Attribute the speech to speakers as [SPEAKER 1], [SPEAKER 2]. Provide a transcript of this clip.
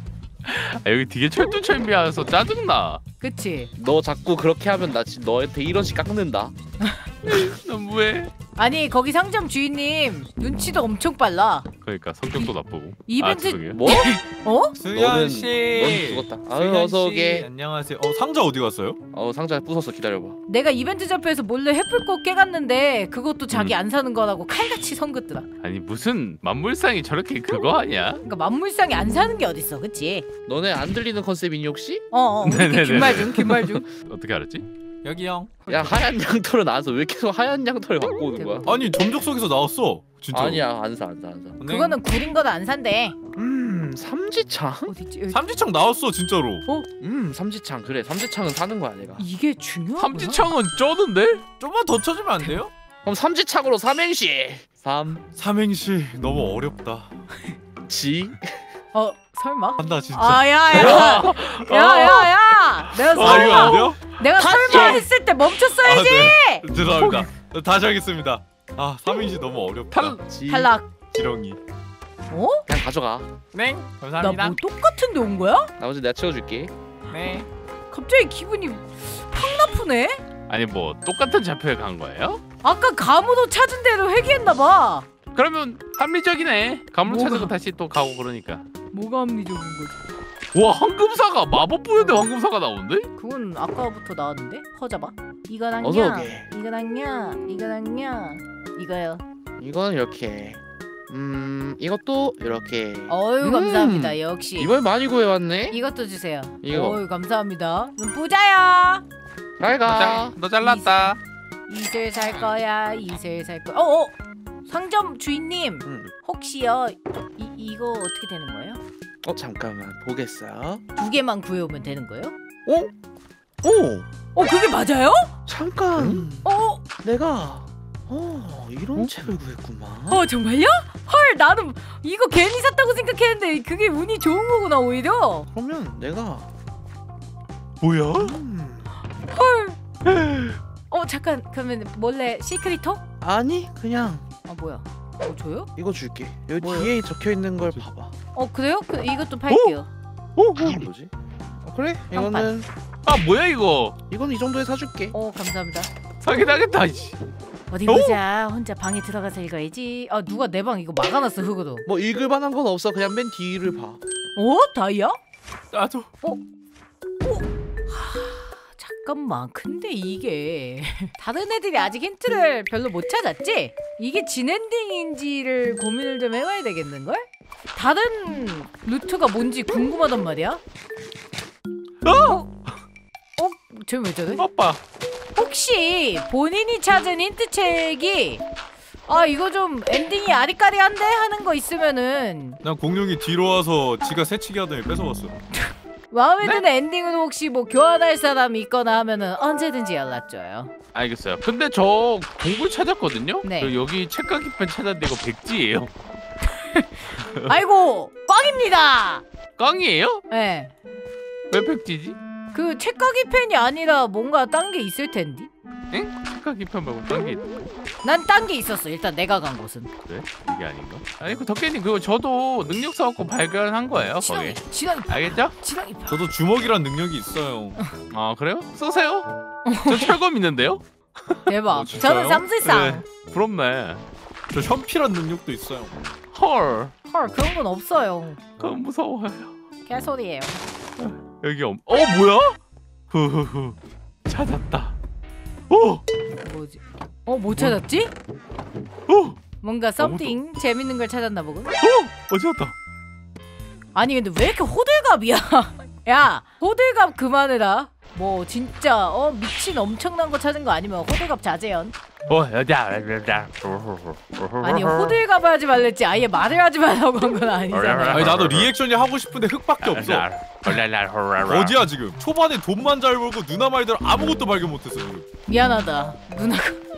[SPEAKER 1] 아, 여기 되게 철두철미해서 짜증나.
[SPEAKER 2] 그치?
[SPEAKER 3] 너 자꾸 그렇게 하면 나 지금 너한테 1원씩 깎는다
[SPEAKER 1] 너무해.
[SPEAKER 2] 아니 거기 상점 주인님 눈치도 엄청 빨라
[SPEAKER 1] 그러니까 성격도 나쁘고.
[SPEAKER 2] 이벤트-
[SPEAKER 1] 아.
[SPEAKER 3] 뭐?
[SPEAKER 2] 어?
[SPEAKER 4] 수현
[SPEAKER 3] 너는-
[SPEAKER 4] 씨.
[SPEAKER 3] 넌 죽었다. 아유,
[SPEAKER 4] 수현
[SPEAKER 3] 어서
[SPEAKER 4] 씨,
[SPEAKER 3] 오게.
[SPEAKER 4] 안녕하세요. 어 상자 어디 갔어요?
[SPEAKER 3] 어 상자 부쉈어 기다려봐
[SPEAKER 2] 내가 이벤트 잡혀서 몰래 햇불꽃 깨갔는데 그것도 자기
[SPEAKER 1] 음.
[SPEAKER 2] 안 사는 거라고 칼같이 선긋더라
[SPEAKER 1] 아니 무슨 만물상이 저렇게 그거 아니야?
[SPEAKER 2] 그러니까 만물상이 안 사는 게 어딨어 그치?
[SPEAKER 3] 너네 안 들리는 컨셉이니 혹시?
[SPEAKER 2] 어어
[SPEAKER 1] 네네네.
[SPEAKER 2] 긴말 중 긴말 중
[SPEAKER 1] 어떻게 알았지?
[SPEAKER 4] 여기 형.
[SPEAKER 3] 야 하얀 양털은 나와서 왜 계속 하얀 양털을 갖고 오는 거야?
[SPEAKER 4] 아니 점적 속에서 나왔어. 진짜.
[SPEAKER 3] 아니야 안 사 안 사 안 사
[SPEAKER 2] 그거는 구린 거도 안 산대
[SPEAKER 3] 음 삼지창?
[SPEAKER 2] 여기-
[SPEAKER 4] 삼지창 나왔어 진짜로.
[SPEAKER 3] 음 삼지창 그래 삼지창은 사는 거야 내가
[SPEAKER 2] 이게 중요하구나
[SPEAKER 1] 삼지창은 쩌는데?
[SPEAKER 4] 좀만 더 쳐주면 안 돼요?
[SPEAKER 3] 그럼 삼지창으로 삼행시. 삼,
[SPEAKER 4] 삼행시 너무 어렵다.
[SPEAKER 3] 지.
[SPEAKER 2] 어 설마?
[SPEAKER 4] 한다 진짜.
[SPEAKER 2] 아야야 야야야 내가
[SPEAKER 4] 아 이거
[SPEAKER 2] 설마
[SPEAKER 4] 안 돼요?
[SPEAKER 2] 내가
[SPEAKER 3] 다시!
[SPEAKER 2] 설마 했을 때 멈췄어야지
[SPEAKER 4] 아, 네. 죄송합니다. 다시 하겠습니다. 아 삼행시 너무 어렵다.
[SPEAKER 1] 탈
[SPEAKER 3] 지.
[SPEAKER 2] 탈락
[SPEAKER 4] 지렁이.
[SPEAKER 2] 어?
[SPEAKER 3] 그냥 가져가.
[SPEAKER 1] 네.
[SPEAKER 2] 나
[SPEAKER 1] 감사합니다.
[SPEAKER 2] 뭐 똑같은데 온 거야?
[SPEAKER 3] 나머지 내가 채워줄게.
[SPEAKER 1] 네.
[SPEAKER 2] 갑자기 기분이 확 나쁘네?
[SPEAKER 1] 아니 뭐 똑같은 좌표에 간 거예요?
[SPEAKER 2] 아까 가무도 찾은 대로 회귀했나 봐
[SPEAKER 1] 그러면 합리적이네. 찾은 거 다시 또 가고 그러니까.
[SPEAKER 2] 뭐가 합리적인 거지?
[SPEAKER 1] 와 황금사가 마법 부여대 황금사가 나오는데?
[SPEAKER 2] 그건 아까부터 나왔는데? 허잡아 이건
[SPEAKER 3] 어서
[SPEAKER 2] 아니야
[SPEAKER 3] 오게.
[SPEAKER 2] 이건 아니야 이건 아니야 이거요
[SPEAKER 3] 이건 이렇게. 음, 이것도 이렇게.
[SPEAKER 2] 어유
[SPEAKER 3] 음.
[SPEAKER 2] 감사합니다 역시
[SPEAKER 3] 이걸 많이 구해왔네.
[SPEAKER 2] 이것도 주세요
[SPEAKER 3] 이거.
[SPEAKER 2] 어유 감사합니다 넌 부자야
[SPEAKER 3] 잘
[SPEAKER 1] 너,
[SPEAKER 3] 가.
[SPEAKER 1] 잘, 너 잘났다.
[SPEAKER 2] 이슬 살 거야 이슬 살 거야 어어 상점 주인님
[SPEAKER 3] 음.
[SPEAKER 2] 혹시요 이, 이거 어떻게 되는 거예요?
[SPEAKER 3] 어 잠깐만 보겠어.
[SPEAKER 2] 두 개만 구해오면 되는 거예요?
[SPEAKER 3] 어? 오
[SPEAKER 2] 어 그게 맞아요?
[SPEAKER 3] 잠깐.
[SPEAKER 2] 어?
[SPEAKER 3] 내가 어 이런 책을 구했구만.
[SPEAKER 2] 어 정말요? 헐 나는 이거 괜히 샀다고 생각했는데 그게 운이 좋은 거구나 오히려
[SPEAKER 3] 그러면 내가
[SPEAKER 1] 뭐야?
[SPEAKER 3] 음,
[SPEAKER 2] 어 잠깐 그러면 몰래 시크릿 톡?
[SPEAKER 3] 아니 그냥
[SPEAKER 2] 아 뭐야 어 줘요?
[SPEAKER 3] 이거 줄게. 여기
[SPEAKER 2] 뭐요?
[SPEAKER 3] 뒤에 적혀 있는 걸 봐봐.
[SPEAKER 2] 어 그래요? 그 이것도 팔게요
[SPEAKER 1] 오, 오.
[SPEAKER 3] 뭐지? 어, 그래 이거는
[SPEAKER 1] 아 뭐야 이거?
[SPEAKER 3] 이건 이 정도에 사줄게.
[SPEAKER 2] 어 감사합니다
[SPEAKER 1] 사기당했다. 이씨.
[SPEAKER 2] 어디
[SPEAKER 1] 어?
[SPEAKER 2] 보자 혼자 방에 들어가서 읽어야지 아 누가 내 방 이거 막아놨어 흙으로
[SPEAKER 3] 뭐 읽을 만한 건 없어. 그냥 맨 뒤를 봐.
[SPEAKER 2] 어? 다이아?
[SPEAKER 1] 나도.
[SPEAKER 2] 잠깐만 근데 이게 다른 애들이 아직 힌트를 별로 못 찾았지? 이게 진엔딩인지를 고민을 좀 해봐야 되겠는걸? 다른 루트가 뭔지 궁금하단 말이야 어? 어? 쟤왜 저래?
[SPEAKER 1] 아빠.
[SPEAKER 2] 혹시 본인이 찾은 힌트책이 아 이거 좀 엔딩이 아리까리한데 하는 거 있으면은
[SPEAKER 4] 난 공룡이 뒤로 와서 지가 새치기 하더니 뺏어갔어.
[SPEAKER 2] 마음에 드는 엔딩으로 혹시 뭐 교환할 사람이 있거나 하면은 언제든지 연락 줘요
[SPEAKER 1] 알겠어요. 근데 저 동굴 찾았거든요.
[SPEAKER 2] 네.
[SPEAKER 1] 여기 책가기 펜 찾았는데 이거 백지예요.
[SPEAKER 2] 아이고 꽝입니다.
[SPEAKER 1] 꽝이에요?
[SPEAKER 2] 예.
[SPEAKER 1] 왜 백지지?
[SPEAKER 2] 그 책가기 펜이 아니라 뭔가 딴 게 있을 텐데.
[SPEAKER 1] 엥? 책가기 펜 말고 딴게?
[SPEAKER 2] 난 딴 게 있었어. 일단 내가 간 곳은.
[SPEAKER 1] 그래? 이게 아닌가? 아니 그 덕계님 그거 저도 능력 써갖고 발견한 거예요 거기.
[SPEAKER 2] 지렁이, 지렁이,
[SPEAKER 1] 알겠죠?
[SPEAKER 2] 지렁이.
[SPEAKER 4] 저도 주먹이란 능력이 있어요.
[SPEAKER 1] 아 그래요? 쓰세요. 저 철검 있는데요?
[SPEAKER 2] 대박.
[SPEAKER 4] 어?
[SPEAKER 2] 저는 삼슬상.
[SPEAKER 1] 네. 부럽네.
[SPEAKER 4] 저 현피란 능력도 있어요.
[SPEAKER 1] 헐.
[SPEAKER 2] 헐 그런 건 없어요.
[SPEAKER 1] 그건 무서워요.
[SPEAKER 2] 개소리예요.
[SPEAKER 1] 여기 엄. 어 뭐야? 후후후. 찾았다. 오.
[SPEAKER 2] 뭐지? 어, 뭐 찾았지?
[SPEAKER 1] 오.
[SPEAKER 2] 뭔가 썸띵 재밌는 걸 찾았나 보군.
[SPEAKER 1] 어 찾았다.
[SPEAKER 2] 아니 근데 왜 이렇게 호들갑이야? 야 호들갑 그만해라. 뭐 진짜 어 미친 엄청난 거 찾은 거 아니면 호들갑 자제연.
[SPEAKER 1] 어 여자 여자.
[SPEAKER 2] 아니 호들갑 하지 말랬지 아예 말을 하지 말라고 한 건 아니잖아.
[SPEAKER 4] 아니 나도 리액션이 하고 싶은데 흙밖에 없어. 어디야 지금? 초반에 돈만 잘 벌고 누나 말대로 아무것도 발견 못했어 지금.
[SPEAKER 2] 미안하다 누나가